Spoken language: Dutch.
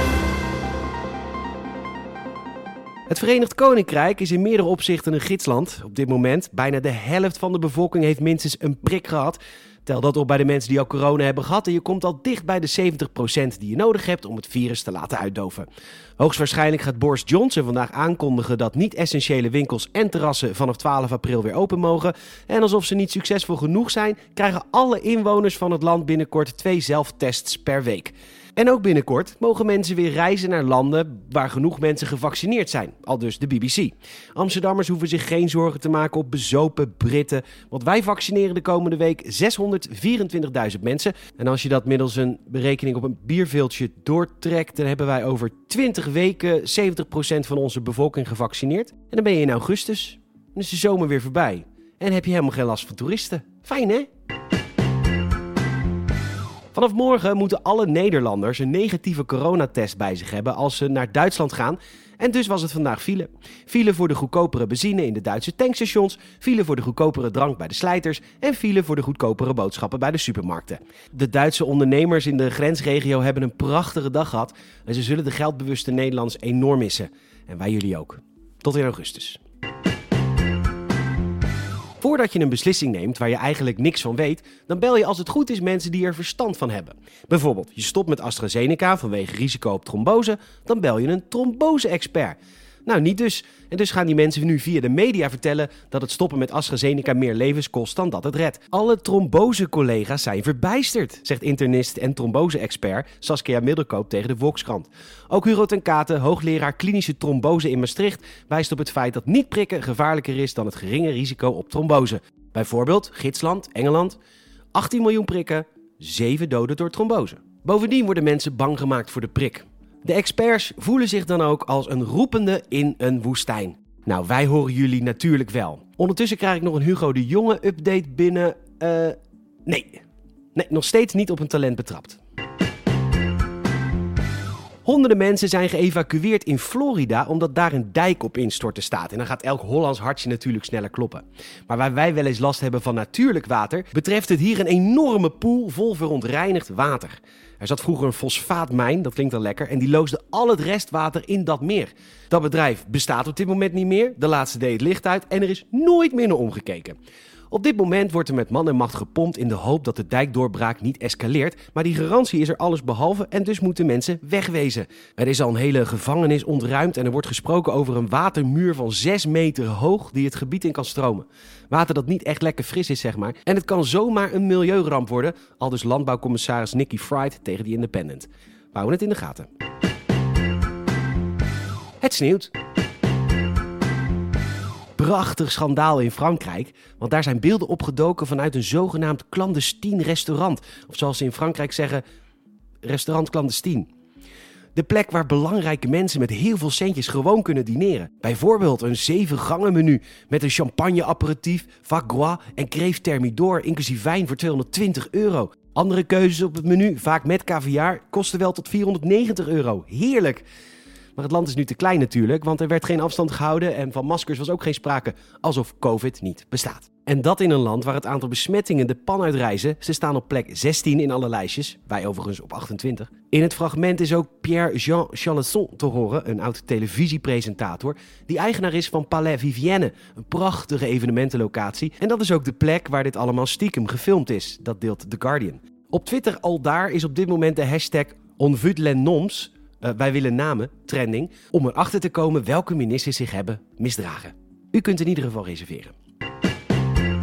Het Verenigd Koninkrijk is in meerdere opzichten een gidsland. Op dit moment, bijna de helft van de bevolking heeft minstens een prik gehad. Tel dat op bij de mensen die al corona hebben gehad en je komt al dicht bij de 70% die je nodig hebt om het virus te laten uitdoven. Hoogstwaarschijnlijk gaat Boris Johnson vandaag aankondigen dat niet-essentiële winkels en terrassen vanaf 12 april weer open mogen. En alsof ze niet succesvol genoeg zijn, krijgen alle inwoners van het land binnenkort twee zelftests per week. En ook binnenkort mogen mensen weer reizen naar landen waar genoeg mensen gevaccineerd zijn, al dus de BBC. Amsterdammers hoeven zich geen zorgen te maken op bezopen Britten, want wij vaccineren de komende week 624.000 mensen. En als je dat middels een berekening op een bierveeltje doortrekt, dan hebben wij over 20 weken 70% van onze bevolking gevaccineerd. En dan ben je in augustus. Dan is de zomer weer voorbij. En heb je helemaal geen last van toeristen. Fijn hè? Vanaf morgen moeten alle Nederlanders een negatieve coronatest bij zich hebben als ze naar Duitsland gaan. En dus was het vandaag file. File voor de goedkopere benzine in de Duitse tankstations, file voor de goedkopere drank bij de slijters en file voor de goedkopere boodschappen bij de supermarkten. De Duitse ondernemers in de grensregio hebben een prachtige dag gehad en ze zullen de geldbewuste Nederlanders enorm missen. En wij jullie ook. Tot in augustus. Voordat je een beslissing neemt waar je eigenlijk niks van weet, dan bel je als het goed is mensen die er verstand van hebben. Bijvoorbeeld, je stopt met AstraZeneca vanwege risico op trombose, dan bel je een trombose-expert. Nou, niet dus. En dus gaan die mensen nu via de media vertellen dat het stoppen met AstraZeneca meer levens kost dan dat het redt. Alle trombose-collega's zijn verbijsterd, zegt internist en trombose-expert Saskia Middelkoop tegen de Volkskrant. Ook Hugo ten Kate, hoogleraar klinische trombose in Maastricht, wijst op het feit dat niet prikken gevaarlijker is dan het geringe risico op trombose. Bijvoorbeeld Gidsland, Engeland, 18 miljoen prikken, 7 doden door trombose. Bovendien worden mensen bang gemaakt voor de prik. De experts voelen zich dan ook als een roepende in een woestijn. Nou, wij horen jullie natuurlijk wel. Ondertussen krijg ik nog een Hugo de Jonge update binnen. Eh, nee. Nee, nog steeds niet op een talent betrapt. Honderden mensen zijn geëvacueerd in Florida omdat daar een dijk op instorten staat. En dan gaat elk Hollands hartje natuurlijk sneller kloppen. Maar waar wij wel eens last hebben van natuurlijk water, betreft het hier een enorme pool vol verontreinigd water. Er zat vroeger een fosfaatmijn, dat klinkt al lekker, en die loosde al het restwater in dat meer. Dat bedrijf bestaat op dit moment niet meer, de laatste deed het licht uit en er is nooit meer naar omgekeken. Op dit moment wordt er met man en macht gepompt in de hoop dat de dijkdoorbraak niet escaleert. Maar die garantie is er alles behalve en dus moeten mensen wegwezen. Er is al een hele gevangenis ontruimd en er wordt gesproken over een watermuur van 6 meter hoog die het gebied in kan stromen. Water dat niet echt lekker fris is, zeg maar. En het kan zomaar een milieuramp worden, al dus landbouwcommissaris Nicky Fried tegen The Independent. Houden het in de gaten. Het sneeuwt prachtig schandaal in Frankrijk. Want daar zijn beelden opgedoken vanuit een zogenaamd clandestien restaurant. Of zoals ze in Frankrijk zeggen, restaurant clandestien. De plek waar belangrijke mensen met heel veel centjes gewoon kunnen dineren. Bijvoorbeeld een zeven gangen menu met een champagne aperitief, gras en kreeft thermidor inclusief wijn voor 220 euro. Andere keuzes op het menu, vaak met caviar, kosten wel tot 490 euro. Heerlijk! Maar het land is nu te klein natuurlijk, want er werd geen afstand gehouden en van maskers was ook geen sprake, alsof COVID niet bestaat. En dat in een land waar het aantal besmettingen de pan uitreizen. Ze staan op plek 16 in alle lijstjes, wij overigens op 28. In het fragment is ook Pierre-Jean Chalençon te horen, een oud televisiepresentator, die eigenaar is van Palais Vivienne, een prachtige evenementenlocatie. En dat is ook de plek waar dit allemaal stiekem gefilmd is, dat deelt The Guardian. Op Twitter al daar is op dit moment de hashtag OnVutLenNoms, uh, wij willen namen, trending, om erachter te komen welke ministers zich hebben misdragen. U kunt in ieder geval reserveren.